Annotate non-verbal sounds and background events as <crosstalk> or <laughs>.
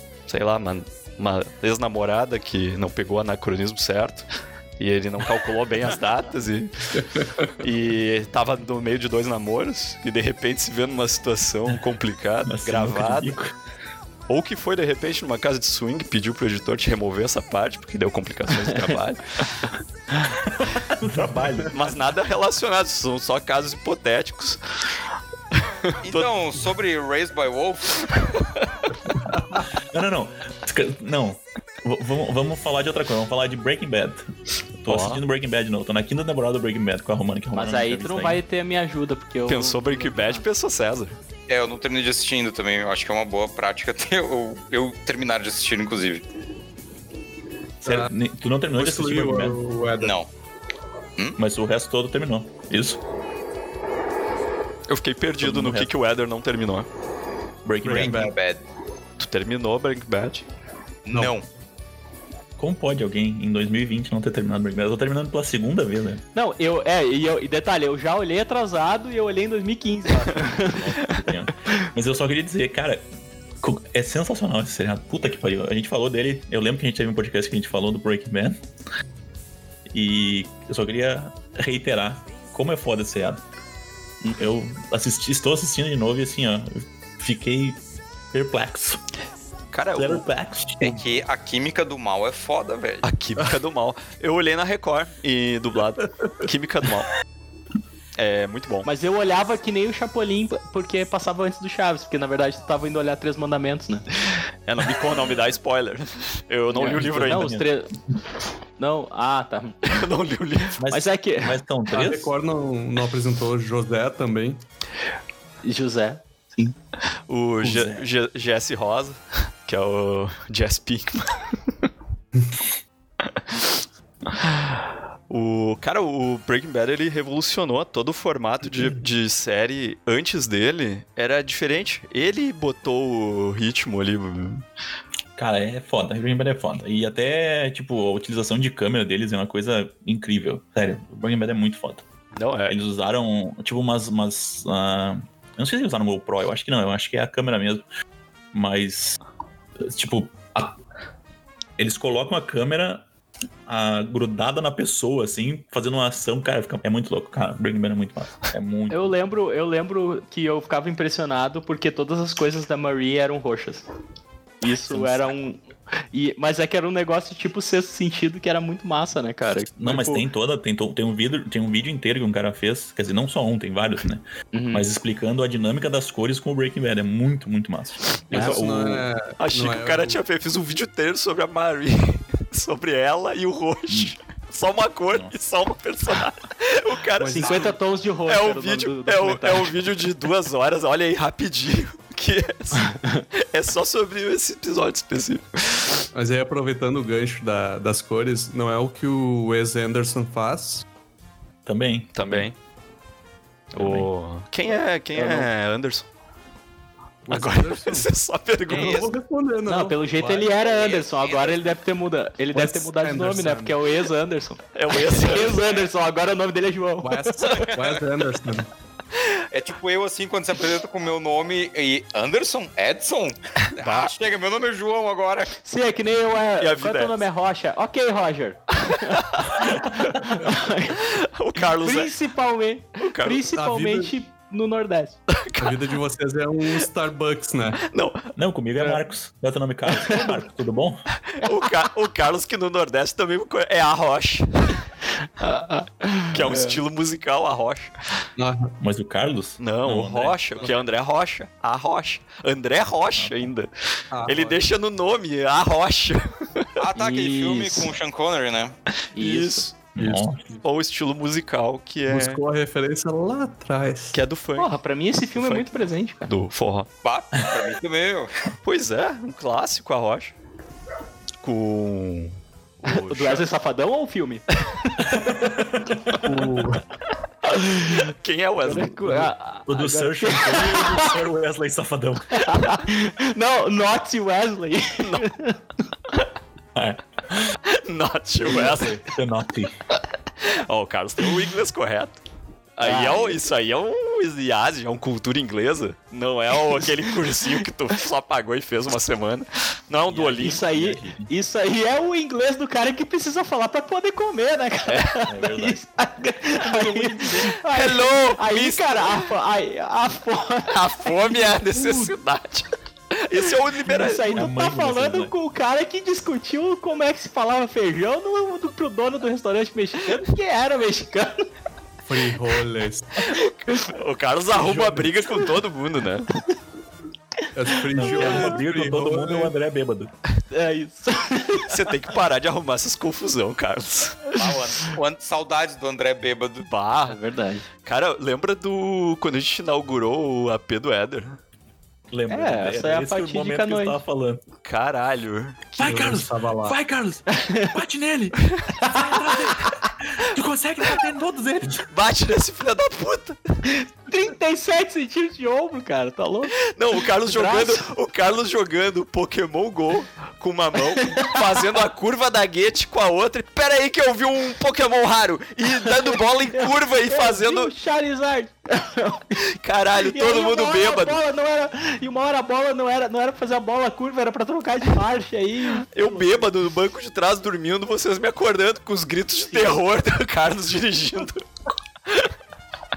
sei lá, uma, uma ex-namorada que não pegou o anacronismo certo. E ele não calculou bem as datas e, e tava no meio de dois namoros e de repente se vê numa situação complicada, Uma sinuca gravada. de bico. Ou que foi, de repente, numa casa de swing, pediu pro editor te remover essa parte, porque deu complicações no trabalho. No trabalho. Mas nada relacionado, são só casos <laughs> hipotéticos. Então, sobre Raised by Wolves, Não, não, não. Esca- Não. V- vamos, vamos falar de outra coisa. Vamos falar de Breaking Bad. Tô Ó. assistindo Breaking Bad, não. Tô na quinta temporada do Breaking Bad com a Romana. Que a Mas Romana aí me tu não entrevista vai ter a minha ajuda, porque eu. Pensou Breaking Bad, pensou César. é, eu não terminei de assistir ainda também. Eu acho que é uma boa prática <laughs> ter eu, eu terminar de assistir, inclusive. ainda. Sério, nem- tu não terminou de assistir Breaking Bad, o Eder. Não. mas o resto todo terminou. Isso. Eu fiquei perdido Todo mundo no que, reto. que o Eder não terminou. Breaking, Breaking Bad. Bad. Tu terminou Breaking Bad? Não. Como pode alguém em 2020 não ter terminado Breaking Bad? Eu tô terminando pela segunda vez, né? Não, eu. É, e, eu, e detalhe, eu já olhei atrasado e eu olhei em <laughs> 2015. lá. Mas eu só queria dizer, cara, co- é sensacional esse seriado. Puta que pariu. A gente falou dele. Eu lembro que a gente teve um podcast que a gente falou do Breaking Bad. E eu só queria reiterar como é foda esse seriado. Eu assisti, estou assistindo de novo e assim, ó, eu fiquei perplexo. Cara, o, Perplexo. É que a química do mal é foda, velho. a Química do Mal. Eu olhei na Record e dublado. Química do Mal. É muito bom. Mas eu olhava que nem o Chapolin, porque passava antes do Chaves, porque na verdade tu tava indo olhar Três Mandamentos, né? É, não me, con- não me dá spoiler. Eu É, não li o livro Não, ainda. né? os três. Não, ah, tá. Eu não li o livro. Mas, Mas é que. mas são A três? Record não, não apresentou José também. José. O G- G- GS Rosa, <laughs> que é o Jess Pinkman. <laughs> O, cara, o Breaking Bad ele revolucionou todo o formato de, Uhum. de série antes dele. Era diferente. Ele botou o ritmo ali. Cara, é foda. Breaking Bad é foda. E até, tipo, a utilização de câmera deles é uma coisa incrível. Sério, o Breaking Bad é muito foda. Não, é, Eles usaram, tipo, umas. umas ah, eu não sei se eles usaram o GoPro, eu acho que não, eu acho que é a câmera mesmo. Mas, tipo, a- eles colocam a câmera ah, grudada na pessoa, assim, fazendo uma ação, cara, fica- é muito louco, cara. Breaking Bad é muito massa. É muito. Eu lembro, eu lembro que eu ficava impressionado porque todas as coisas da Marie eram roxas. Isso Sim, era um. E, mas é que era um negócio tipo sexto sentido que era muito massa, né, cara? Não, mas Tipo, tem toda, tem, to- tem, um vidro, tem um vídeo inteiro que um cara fez, quer dizer, não só um, tem vários, né? uhum. Mas explicando a dinâmica das cores com o Breaking Bad. É muito, muito massa. Mas Eu- isso não é- achei não que é o cara o- tinha feito. Fiz um vídeo inteiro sobre a Marie, <laughs> sobre ela e o roxo. Hum. Só uma cor e só uma personagem. <laughs> O cara 50 tons de roxo. É era o um, nome vídeo, do é, um, documentário. é um vídeo de duas horas, olha aí, rapidinho, <laughs> que é, é só sobre esse episódio específico. Mas aí, aproveitando o gancho da- das cores, não é o que o Wes Anderson faz? Também. Também. O... Quem é, quem é Anderson? Wes Agora Anderson? é você só Eu não pergunta. vou responder, não. Não, pelo jeito ele era Anderson. Agora ele deve ter mudado. Ele deve ter mudado de nome, né? Porque é <laughs> o ex-Anderson. É o esse. Ex-Anderson, agora o nome dele é João. Wes, Wes Anderson. É tipo eu, assim, quando se apresenta com o meu nome e Anderson? Edson? Ah, chega, meu nome é João agora. Sim, é que nem eu E a é. Qual vida é teu é nome? É Rocha? Ok, Roger. <laughs> <laughs> O Carlos é. Principalmente. O Carlos. Principalmente no Nordeste. A vida de vocês é um Starbucks, né? Não, Não, comigo é Marcos. Qual é teu nome, Carlos? Oi, Marcos, tudo bom? o, Ca- o Carlos que no Nordeste também é a <laughs> Rocha. Que é um estilo musical, a Rocha. Ah, Mas o Carlos? Não, o André. Rocha, que é André Rocha. A Rocha. André Rocha ainda. ah, Ele olha. deixa no nome, a Rocha. Ah, tá, aquele filme Isso. com o Sean Connery, né? Isso. Nossa. Ou o estilo musical, que é, Buscou a referência lá atrás. que é do funk. Porra, pra mim esse filme é Foi. muito presente, cara. Do forró. Bah, pra mim também. eu- Pois é, um clássico, a Rocha. Com... O do Wesley Safadão ou o filme? Quem é o Wesley? Ah, O do Sir Champagne e do Sir Wesley Safadão. Não, Not Wesley. É, <laughs> assim, Not Wesley. Penalty. Ó, o Carlos tem o inglês correto. Aí é um- isso aí é um IASE, é um cultura inglesa. Não é o- aquele cursinho que tu só pagou e fez uma semana. Não é um Duolingo. Isso aí, isso aí é o inglês do cara que precisa falar pra poder comer, né, <laughs> cara? É verdade. Aí, aí, Hello, aí, mister. cara, a, fo- aí, a fo- <laughs> A fome é a necessidade. Esse é o liberalismo. Isso aí a tu mãe tá do falando Brasil, né? com o cara que discutiu como é que se falava feijão no, do, pro dono do restaurante mexicano, que era mexicano. Frijoles. é- O Carlos arruma a briga com todo mundo, né? As Eu frijoles. odeio com todo mundo e o André é bêbado. É isso. Você tem que parar de arrumar essas confusão, Carlos. Ah, o And- o And- saudades do André bêbado. Bah, verdade. cara, lembra do quando a gente inaugurou o AP do Éder? Lembra? É, essa é a esse fatídica o momento que eu noite. tava falando. Caralho. Vai, Carlos! Tava lá. Vai, Carlos! Bate nele! tu consegue bater em todos eles! Bate nesse filho da puta. 37 centímetros de ombro, cara, tá louco? Não, o Carlos jogando, Braço. o Carlos jogando Pokémon Go com uma mão, fazendo a curva da Gate com a outra. e, Pera aí que eu vi um Pokémon raro e dando bola em curva e Eu vi <laughs> fazendo, o Charizard. caralho, E todo aí, mundo uma hora a bêbado. bola não era- e uma hora a bola não era, não era pra fazer a bola curva, era pra trocar de marcha <laughs> aí. Eu bêbado no banco de trás dormindo, vocês me acordando com os gritos de terror do Carlos dirigindo.